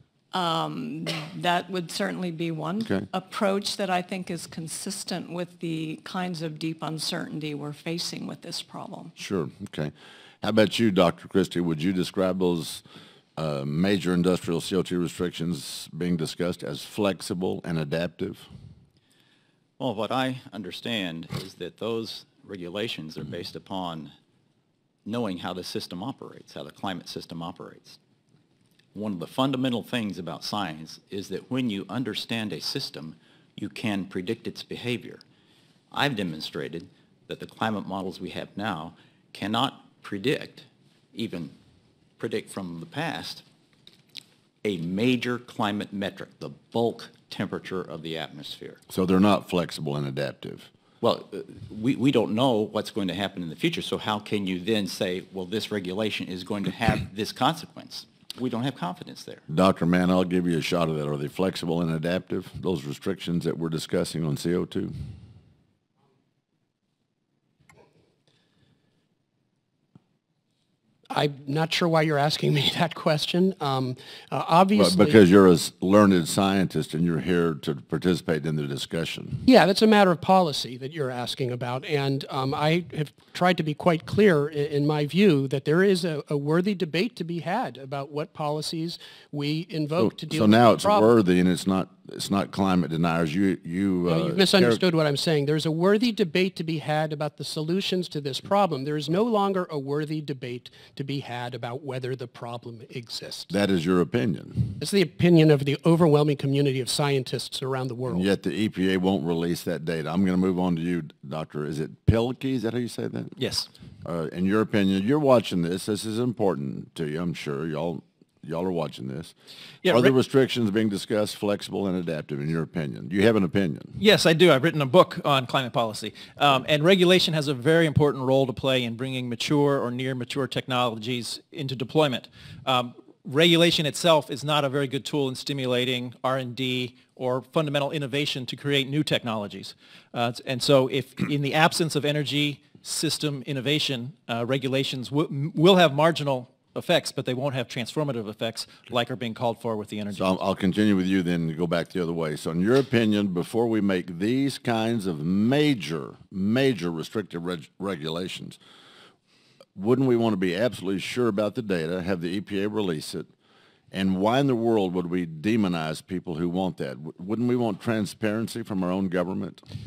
Um, that would certainly be one Okay. approach that I think is consistent with the kinds of deep uncertainty we're facing with this problem. Sure, okay. How about you, Dr. Christy? Would you describe those uh, major industrial CO2 restrictions being discussed as flexible and adaptive? Well, what I understand is that those regulations are based upon knowing how the system operates, how the climate system operates. One of the fundamental things about science is that when you understand a system, you can predict its behavior. I've demonstrated that the climate models we have now cannot predict, even predict from the past, a major climate metric, the bulk temperature of the atmosphere. So they're not flexible and adaptive. Well, uh, we, we don't know what's going to happen in the future, so how can you then say, well, this regulation is going to have this consequence? We don't have confidence there. Dr. Mann, I'll give you a shot of that. Are they flexible and adaptive, those restrictions that we're discussing on CO2? I'm not sure why you're asking me that question. Um, uh, obviously, But because you're a learned scientist and you're here to participate in the discussion. Yeah, that's a matter of policy that you're asking about. And um, I have tried to be quite clear in, in my view that there is a, a worthy debate to be had about what policies we invoke to deal So with now it's problem. worthy and it's not, it's not climate deniers. You, you. No, uh, you've misunderstood what I'm saying. There's a worthy debate to be had about the solutions to this problem. There is no longer a worthy debate to be had about whether the problem exists. That is your opinion. It's the opinion of the overwhelming community of scientists around the world. And yet the EPA won't release that data. I'm going to move on to you, Doctor. Is it Pielke? Is that how you say that? Yes. Uh, in your opinion, you're watching this. This is important to you, I'm sure. Y'all, y'all are watching this. Yeah, are the restrictions being discussed flexible and adaptive, in your opinion? Do you have an opinion? Yes, I do. I've written a book on climate policy. Um, and regulation has a very important role to play in bringing mature or near mature technologies into deployment. Um, regulation itself is not a very good tool in stimulating R&D or fundamental innovation to create new technologies. Uh, and so if in the absence of energy system innovation, uh, regulations will have marginal effects, but they won't have transformative effects like are being called for with the energy. So I'll, continue with you then go back the other way. So in your opinion, before we make these kinds of major, major restrictive reg- regulations, wouldn't we want to be absolutely sure about the data, have the EPA release it, And why in the world would we demonize people who want that? Wouldn't we want transparency from our own government?